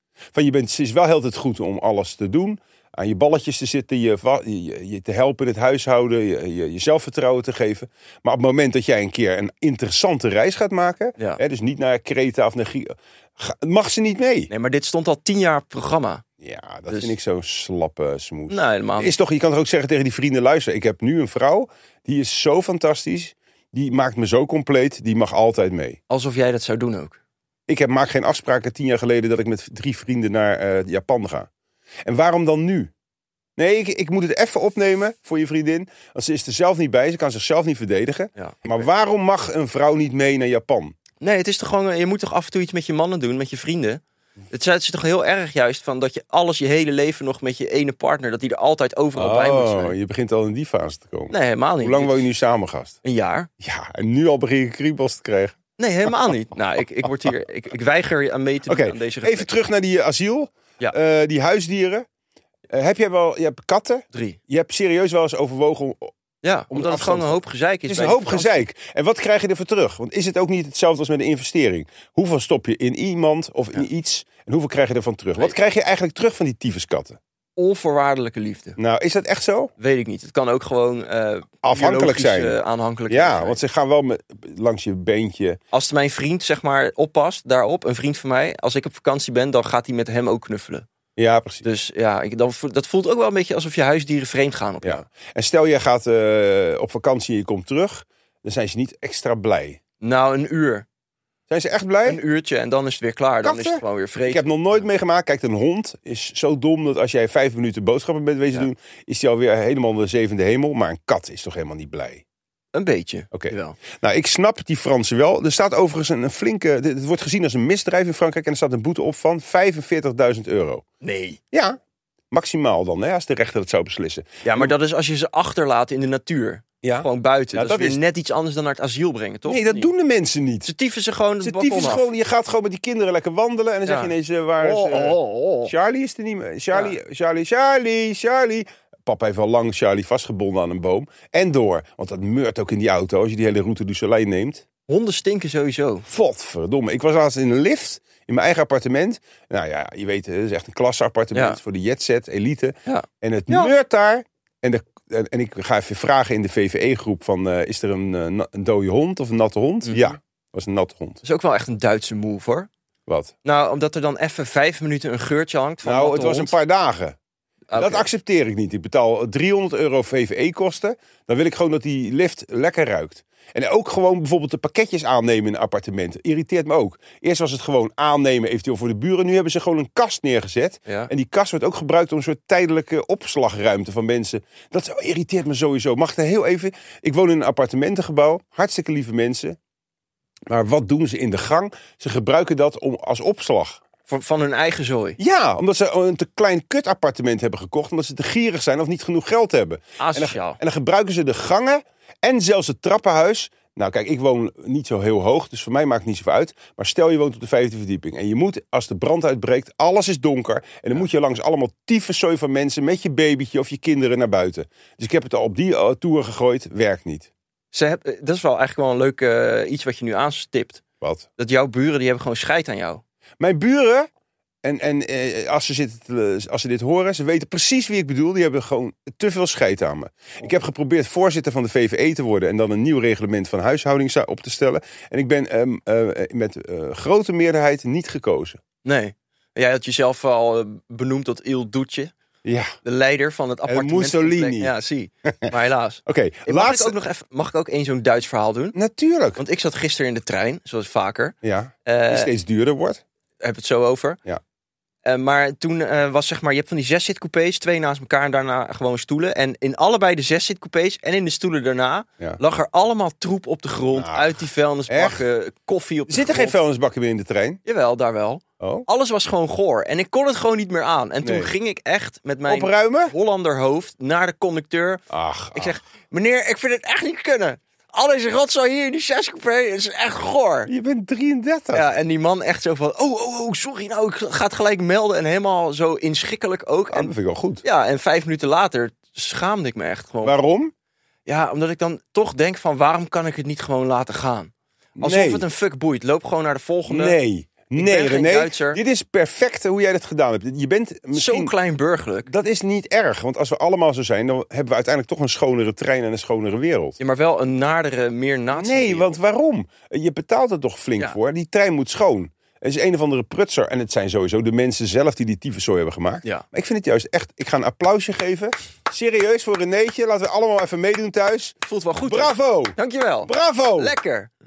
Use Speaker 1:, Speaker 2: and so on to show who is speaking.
Speaker 1: Van je bent, het is wel heel het goed om alles te doen. Aan je balletjes te zitten, je, va- je, je te helpen in het huishouden, je, je, je zelfvertrouwen te geven. Maar op het moment dat jij een keer een interessante reis gaat maken,
Speaker 2: Ja.
Speaker 1: hè, dus niet naar Kreta of naar Griekenland, mag ze niet mee.
Speaker 2: Nee, maar dit stond al tien jaar op het programma.
Speaker 1: Ja, dat
Speaker 2: Dus- Mm.
Speaker 1: vind ik zo slappe smoes.
Speaker 2: Nee, helemaal niet.
Speaker 1: Is toch, je kan toch ook zeggen tegen die vrienden, luister, ik heb nu een vrouw, die is zo fantastisch, die maakt me zo compleet, die mag altijd mee.
Speaker 2: Alsof jij dat zou doen ook.
Speaker 1: Ik heb, maak geen afspraken tien jaar geleden dat ik met drie vrienden naar eh, Japan ga. En waarom dan nu? Nee, ik, ik moet het even opnemen voor je vriendin. Want ze is er zelf niet bij, ze kan zichzelf niet verdedigen.
Speaker 2: Ja.
Speaker 1: Maar waarom mag een vrouw niet mee naar Japan?
Speaker 2: Nee, het is toch gewoon, eh, je moet toch af en toe iets met je mannen doen, met je vrienden. Het is- het is toch heel erg juist van dat je alles je hele leven nog met je ene partner, Oh, dat die er altijd overal bij moet zijn.
Speaker 1: Oh, je begint al in die fase te komen.
Speaker 2: Nee, helemaal niet.
Speaker 1: Hoe lang
Speaker 2: Dit
Speaker 1: woon je
Speaker 2: is
Speaker 1: nu samen, gast?
Speaker 2: Een jaar?
Speaker 1: Ja, en nu al begin je kriebels te krijgen.
Speaker 2: Nee, helemaal niet. Nou, ik, ik word hier, ik, ik weiger aan mee te doen
Speaker 1: Oké,
Speaker 2: aan deze
Speaker 1: even
Speaker 2: reflex.
Speaker 1: terug naar die eh, asiel.
Speaker 2: Ja.
Speaker 1: Eh, die huisdieren. Eh, heb jij wel, je hebt katten.
Speaker 2: Drie.
Speaker 1: Je hebt serieus wel eens overwogen. om-
Speaker 2: Ja,
Speaker 1: de
Speaker 2: omdat het gewoon
Speaker 1: afstand-
Speaker 2: een hoop gezeik is.
Speaker 1: Het is
Speaker 2: bij
Speaker 1: een
Speaker 2: de
Speaker 1: hoop
Speaker 2: vakantie.
Speaker 1: gezeik. En wat krijg je ervoor terug? Want is het ook niet hetzelfde als met een investering? Hoeveel stop je in iemand of in iets? En hoeveel krijg je ervan terug? Wat
Speaker 2: Nee.
Speaker 1: krijg je eigenlijk terug van die tyfuskatten?
Speaker 2: Onvoorwaardelijke liefde.
Speaker 1: Nou, is dat echt zo?
Speaker 2: Weet ik niet. Het kan ook gewoon eh,
Speaker 1: Afhankelijk
Speaker 2: biologisch,
Speaker 1: zijn.
Speaker 2: eh, aanhankelijk
Speaker 1: Ja,
Speaker 2: zijn.
Speaker 1: want ze gaan wel met, langs je beentje.
Speaker 2: Als mijn vriend zeg maar oppast daarop, een vriend van mij, als ik op vakantie ben, dan gaat hij met hem ook knuffelen.
Speaker 1: Ja, precies.
Speaker 2: Dus ja, ik, dan, vo- dat voelt ook wel een beetje alsof je huisdieren vreemd gaan op jou.
Speaker 1: Ja. En stel, jij gaat eh, op vakantie en je komt terug. Dan zijn ze niet extra blij.
Speaker 2: Nou, een uur.
Speaker 1: Zijn ze echt blij?
Speaker 2: Een uurtje en dan is het weer klaar. Dan is
Speaker 1: Katten?
Speaker 2: het gewoon weer
Speaker 1: Ik
Speaker 2: vreten.
Speaker 1: heb nog nooit meegemaakt. Kijk, een hond is zo dom dat als jij vijf minuten boodschappen bent wezen
Speaker 2: Ja.
Speaker 1: doen, is die alweer helemaal in de zevende hemel. Maar een kat is toch helemaal niet blij.
Speaker 2: Een beetje.
Speaker 1: Oké.
Speaker 2: Jawel.
Speaker 1: Nou, ik snap die Fransen wel. Er staat overigens een, een flinke. dit- Het wordt gezien als een misdrijf in Frankrijk en er staat een boete op van 45.000 euro.
Speaker 2: Nee.
Speaker 1: Ja, maximaal dan, hè, als de rechter dat zou beslissen.
Speaker 2: Ja, maar dat is als je ze achterlaat in de natuur.
Speaker 1: Ja.
Speaker 2: Gewoon buiten.
Speaker 1: Ja,
Speaker 2: dat,
Speaker 1: dat
Speaker 2: is weer
Speaker 1: is-
Speaker 2: net iets anders dan naar het asiel brengen, toch?
Speaker 1: nee, dat doen de mensen niet.
Speaker 2: Ze tiefen ze gewoon het
Speaker 1: Ze
Speaker 2: balkon
Speaker 1: tyfus
Speaker 2: af.
Speaker 1: gewoon. Je gaat gewoon met die kinderen lekker wandelen en dan
Speaker 2: Ja.
Speaker 1: zeg je ineens eh, waar is.
Speaker 2: Oh,
Speaker 1: eh,
Speaker 2: oh, oh.
Speaker 1: Charlie is er niet meer. Charlie, Charlie, Charlie, Charlie. Papa heeft al lang Charlie vastgebonden aan een boom. En door. Want dat meurt ook in die auto als je die hele route du Soleil neemt.
Speaker 2: Honden stinken sowieso.
Speaker 1: Godverdomme. Ik was laatst in een lift in mijn eigen appartement. Nou ja, je weet, het is echt een klasseappartement
Speaker 2: Ja.
Speaker 1: voor de jetset, elite.
Speaker 2: Ja.
Speaker 1: En het
Speaker 2: Ja.
Speaker 1: meurt daar. En, de, en, en ik ga even vragen in de VVE-groep van... eh, is er een, eh, na- een dode hond of een natte hond?
Speaker 2: Mhm.
Speaker 1: Ja, was een natte hond.
Speaker 2: Dat is ook wel echt een Duitse move, hoor.
Speaker 1: Wat?
Speaker 2: Nou, omdat er dan even vijf minuten een geurtje hangt van
Speaker 1: nou,
Speaker 2: natte
Speaker 1: het was
Speaker 2: hond. Ah,
Speaker 1: een paar dagen.
Speaker 2: Oké.
Speaker 1: Dat accepteer ik niet. Ik betaal 300 euro VVE-kosten. Dan wil ik gewoon dat die lift lekker ruikt. En ook gewoon bijvoorbeeld de pakketjes aannemen in appartementen. Irriteert me ook. Eerst was het gewoon aannemen, eventueel voor de buren. Nu hebben ze gewoon een kast neergezet.
Speaker 2: Ja.
Speaker 1: En die kast wordt ook gebruikt om een soort tijdelijke opslagruimte van mensen. Dat zo- irriteert me sowieso. Mag ik daar heel even... Ik woon in een appartementengebouw. Hartstikke lieve mensen. Maar wat doen ze in de gang? Ze gebruiken dat om, als opslag.
Speaker 2: Van, van hun eigen zooi.
Speaker 1: Ja, omdat ze een te klein kutappartement hebben gekocht. Omdat ze te gierig zijn of niet genoeg geld hebben. En dan,
Speaker 2: Asociaal.
Speaker 1: en dan gebruiken ze de gangen en zelfs het trappenhuis. Nou kijk, ik woon niet zo heel hoog, dus voor mij maakt het niet zoveel uit. Maar stel je woont op de vijfde verdieping. En je moet, als de brand uitbreekt, alles is donker. En dan moet je langs allemaal tyfuszooi van mensen met je babytje of je kinderen naar buiten. Dus ik heb het al op die eh, toer gegooid. Werkt niet.
Speaker 2: Ze heb- eh, dat is wel eigenlijk wel een leuk eh, iets wat je nu aanstipt.
Speaker 1: Wat?
Speaker 2: Dat jouw buren, die hebben gewoon scheid aan jou.
Speaker 1: Mijn buren, en, en eh, als, ze zitten, te- als ze dit horen, ze weten precies wie ik bedoel. Die hebben gewoon te veel scheid aan me. Ik heb geprobeerd voorzitter van de VVE te worden en dan een nieuw reglement van huishouding zou- op te stellen. En ik ben ehm, eh, met eh, grote meerderheid niet gekozen.
Speaker 2: Nee. Jij had jezelf al eh, benoemd tot Il Doetje.
Speaker 1: Ja,
Speaker 2: De leider van het appartement.
Speaker 1: Eh, Mussolini.
Speaker 2: Ja, zie. Maar helaas.
Speaker 1: oké.
Speaker 2: Mag ik
Speaker 1: Laatste.
Speaker 2: ook nog even, mag ik ook één zo'n Duits verhaal doen?
Speaker 1: Natuurlijk.
Speaker 2: Want ik zat gisteren in de trein, zoals vaker.
Speaker 1: Ja,
Speaker 2: Eh,
Speaker 1: die steeds duurder wordt.
Speaker 2: heb het zo over.
Speaker 1: Ja.
Speaker 2: Eh, maar toen eh, was zeg maar, je hebt van die zes zitcoupés, twee naast elkaar en daarna gewoon stoelen. En in allebei de zes zitcoupés en in de stoelen daarna
Speaker 1: Ja.
Speaker 2: lag er allemaal troep op de grond,
Speaker 1: Nou,
Speaker 2: uit die vuilnisbakken, koffie op de
Speaker 1: Zit er geen
Speaker 2: grond.
Speaker 1: vuilnisbakken meer in de trein?
Speaker 2: Jawel, daar wel.
Speaker 1: Oh.
Speaker 2: Alles was gewoon goor en ik kon het gewoon niet meer aan. En toen
Speaker 1: Nee.
Speaker 2: ging ik echt met mijn
Speaker 1: Opruimen?
Speaker 2: Hollander hoofd naar de conducteur.
Speaker 1: Ach,
Speaker 2: Ik zeg, meneer, ik vind het echt niet kunnen. Al deze rotzooi hier in die zescoupé is echt goor.
Speaker 1: ach, je bent 33.
Speaker 2: Ja, en die man echt zo van, oh, oh, oh, sorry, nou, ik ga het gelijk melden. En helemaal zo inschikkelijk ook.
Speaker 1: Ah, dat vind
Speaker 2: En,
Speaker 1: ik wel goed.
Speaker 2: ja, en vijf minuten later schaamde ik me echt gewoon.
Speaker 1: Waarom?
Speaker 2: Ja, omdat ik dan toch denk van, waarom kan ik het niet gewoon laten gaan? Alsof
Speaker 1: Nee.
Speaker 2: het een fuck boeit. Loop gewoon naar de volgende.
Speaker 1: Nee.
Speaker 2: ben
Speaker 1: Nee,
Speaker 2: geen
Speaker 1: René,
Speaker 2: Duitser.
Speaker 1: dit is perfect hoe jij dat gedaan hebt. Je bent
Speaker 2: Zo'n
Speaker 1: misschien...
Speaker 2: klein burgerlijk.
Speaker 1: Dat is niet erg, want als we allemaal zo zijn... dan hebben we uiteindelijk toch een schonere trein en een schonere wereld.
Speaker 2: Ja, maar wel een naardere, meer nazi.
Speaker 1: Nee, want waarom? Je betaalt er toch flink
Speaker 2: Ja.
Speaker 1: voor? Die trein moet schoon. Het is een of andere prutser. En het zijn sowieso de mensen zelf die die tyfuszooi hebben gemaakt.
Speaker 2: Ja.
Speaker 1: Maar ik vind het juist echt... Ik ga een applausje geven. Serieus voor Renéetje. Laten we allemaal even meedoen thuis.
Speaker 2: voelt wel goed. hè?
Speaker 1: Bravo!
Speaker 2: Dankjewel.
Speaker 1: Bravo!
Speaker 2: Lekker.